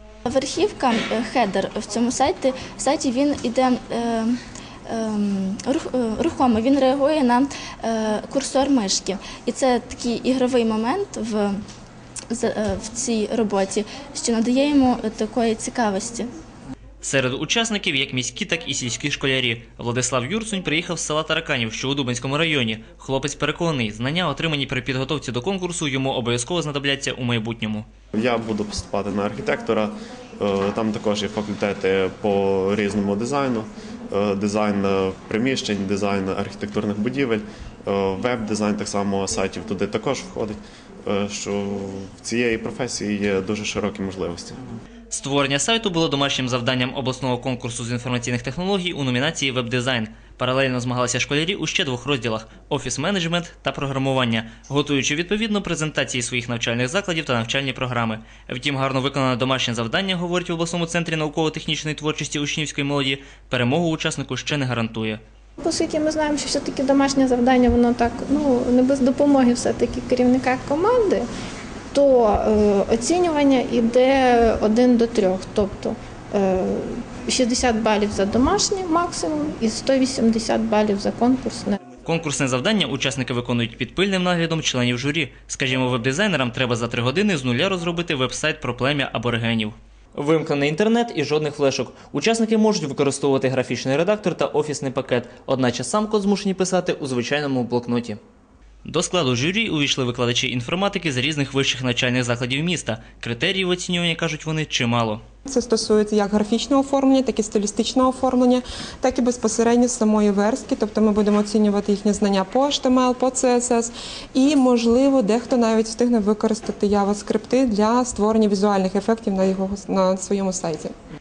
Верхівка, е, хедер в цьому сайті, в сайті він іде ем, рух, е, рухомо, він реагує на е, курсор мишки. І це такий ігровий момент в, в цій роботі, що надає йому такої цікавості. Серед учасників як міські, так і сільські школярі. Владислав Юрцунь приїхав з села Тараканів, що у Дубинському районі. Хлопець переконаний, знання, отримані при підготовці до конкурсу, йому обов'язково знадобляться у майбутньому. Я буду поступати на архітектора. Е, Там також є факультети по різному дизайну, Е, дизайн е, приміщень, дизайн архітектурних будівель, веб-дизайн так само сайтів туди також входить. Що в цієї професії є дуже широкі можливості. Створення сайту було домашнім завданням обласного конкурсу з інформаційних технологій у номінації Веб-дизайн. Паралельно змагалися школярі у ще двох розділах: офіс-менеджмент та програмування, готуючи відповідно презентації своїх навчальних закладів та навчальні програми. Втім, гарно виконане домашнє завдання, говорить в обласному центрі науково-технічної творчості учнівської молоді, перемогу учаснику ще не гарантує. Оскільки ми знаємо, що все-таки домашнє завдання, воно так ну не без допомоги все-таки керівника команди, то е, оцінювання йде один до трьох. Тобто 60 балів за домашнє максимум і 180 балів за конкурсне. Конкурсне завдання учасники виконують під пильним наглядом членів журі. Скажімо, веб-дизайнерам треба за три години з нуля розробити веб-сайт про плем'я аборигенів. Вимкнений інтернет і жодних флешок. Учасники можуть використовувати графічний редактор та офісний пакет, одначе сам код змушені писати у звичайному блокноті. До складу журі увійшли викладачі інформатики з різних вищих навчальних закладів міста. Критеріїв оцінювання, кажуть вони, чимало. Це стосується як графічного оформлення, так і стилістичного оформлення, так і безпосередньо самої верстки. Тобто ми будемо оцінювати їхні знання по HTML, по CSS, і можливо, дехто навіть встигне використати JavaScript для створення візуальних ефектів на його на своєму сайті.